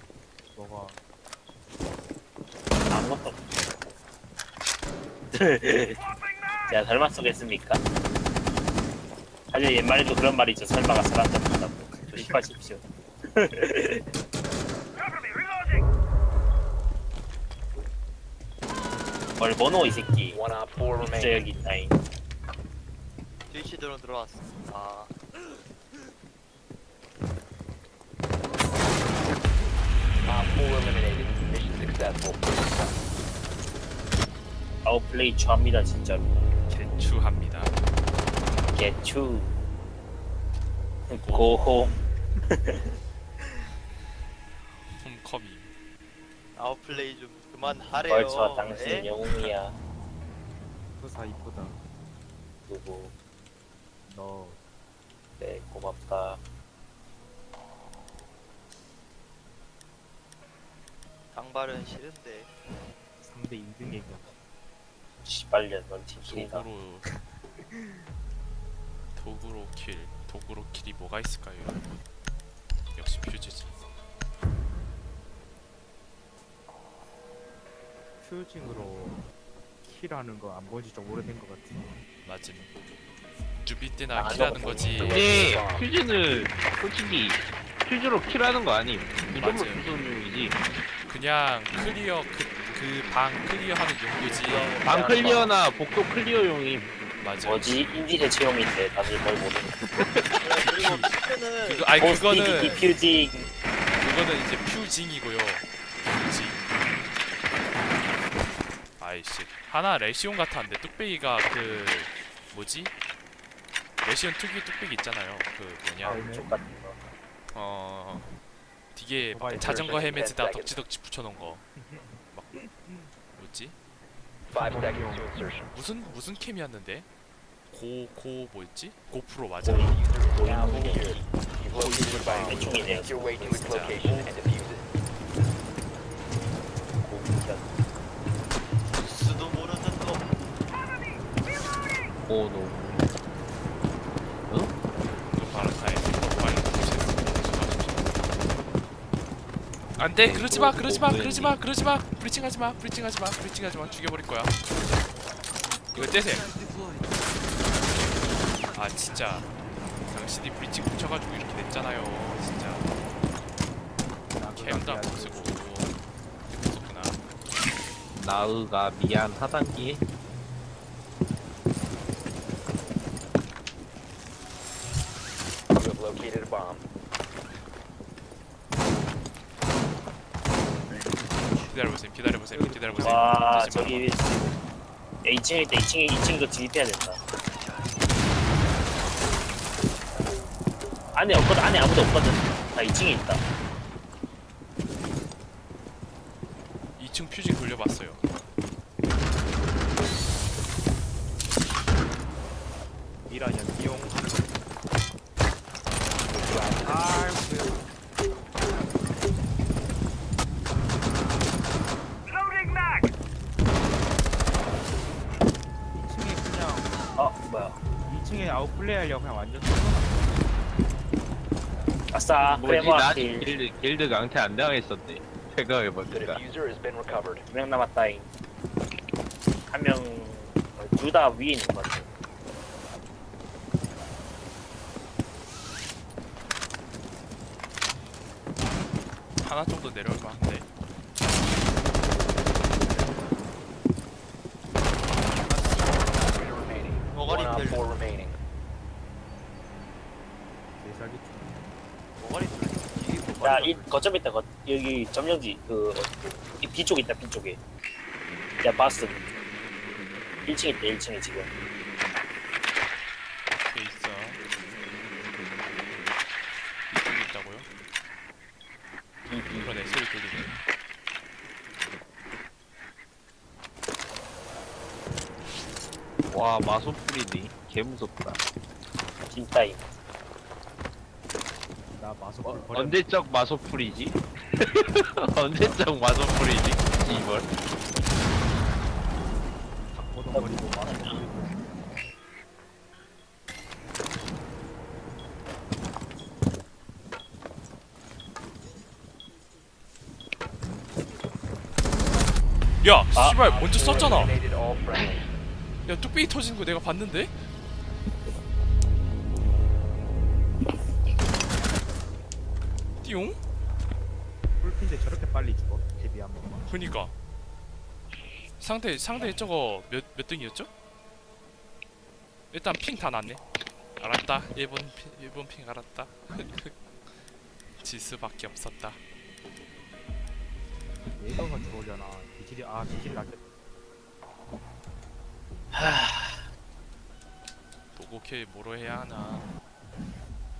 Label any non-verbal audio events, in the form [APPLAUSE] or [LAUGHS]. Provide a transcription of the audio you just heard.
너가 아무것도 없 [LAUGHS] 제가 설마 쏘겠습니까? 사실 옛말에도 그런 말이 있죠. 설마가 사람 잡는다고. 조심하십시오. [LAUGHS] 뭘 보노 이 새끼. One Op 4 진짜 remaining. 여기 있다잉. 트위치 드론 들어왔어. 아, Op 4 eliminated. Mission successful. 아웃플레이 좋아합니다 진짜로. 개추합니다. 개추. 고홈. 홈커밍 아웃플레이 좀 그만하래요. 벌써 당신 에? 영웅이야. 그사 이쁘다. 누구? 너. 네 고맙다 당발은 싫은데. 3대 2등 얘기야. 씨발년 넌 팀킬이다 도구로 [LAUGHS] 도구로 킬 도구로 킬이 뭐가 있을까요 여러분? 역시 퓨즈지. 퓨징으로 킬하는 거안 본지 좀 오래된 것 같아 맞음. 주비 때나 아, 킬하는 너무 거지. 근데 퓨즈는 솔직히 퓨즈로 킬하는 거 아님? 무덤으로 맞아요. 퓨즈이지 그냥 클리어 그 방 클리어하는 용도지. 방 클리어나 복도 클리어용이 맞아 뭐지? 인디 대체용인데 다들 뭘 모르는 [LAUGHS] 그리고 그거 아니 포스티드 그거는 디퓨징. 그거는 이제 퓨징이고요. 퓨징. 아이씨. 하나 레시온 같았는데 뚝배기가 그 뭐지? 레시온 특유 뚝배기 있잖아요. 그 뭐냐? 쪽 같은 거. 어 되게 막 자전거 헬멧에다 10 덕지덕지 붙여놓은 거 막 뭐지 5 seconds to insertion. 무슨 무슨 캠이었는데 고 고 뭐였지? 고프로 맞아. 대충이네요. 수도 모르는. 오노. 이거 바라타에 빨리 안돼. 그러지 마 그러지 마 그러지 마 그러지 마. 브리칭 하지 마 브리칭 하지 마 브리칭 하지 마. 죽여버릴 거야. 이거 떼세 아 진짜. 당신이 브리칭 붙여가지고 이렇게 됐잖아요 진짜. 캠도 안 쓰고 나으가 미안하단기. You have located a bomb. 기다려보세요 기다려보세요 기다려보세요 와 떼지 마. 저기 2층에 있다 2층에 2층도 진입해야 된다 안에 없거든 안에 아무도 없거든 나 2층에 있다 2층 퓨즈 돌려봤어요 미라년 이용. 아 아싸 뭐지? 크레모 나 아킬 길드 길드 강퇴 안 당했었네. The 생각해보니까. diffuser has been recovered. 두명 남았다잉 한명 둘 다 위에 있는 것 같아 하나 정도 내려올 만한데 Operator remaining. 머가리 One op 들 four remaining. 개살기 머가리 들 야, 이 거점 있다. 거, 여기 점령지 그이 B쪽 있다. B쪽에. 야, 봤어. 1층 있다. 1층에 지금. 돼 있어 이쪽에 있다고요? B B. 그러네 소리 들리네 와 마소풀이니 개 무섭다. 빈타임. 나 마소풀 어, 버려. 언제적 마소풀이지? [LAUGHS] 언제적 마소풀이지? 이걸 걷어버리고 마소풀. 야 아. 씨발 먼저 썼잖아 all friendly. 야 뚝배기 터지는 거 내가 봤는데? 띠용? 풀핀데 저렇게 빨리 죽어? 데뷔 한 번만. 그니까 상대 상대 저거 몇 몇 등이었죠? 일단 핑 다 났네 알았다 1번 핑, 1번 핑 알았다 [LAUGHS] 질 수밖에 없었다 예거가 들어오려나. 비질이 아 비질이 낫겠다. 도곡해 뭐로 해야 하나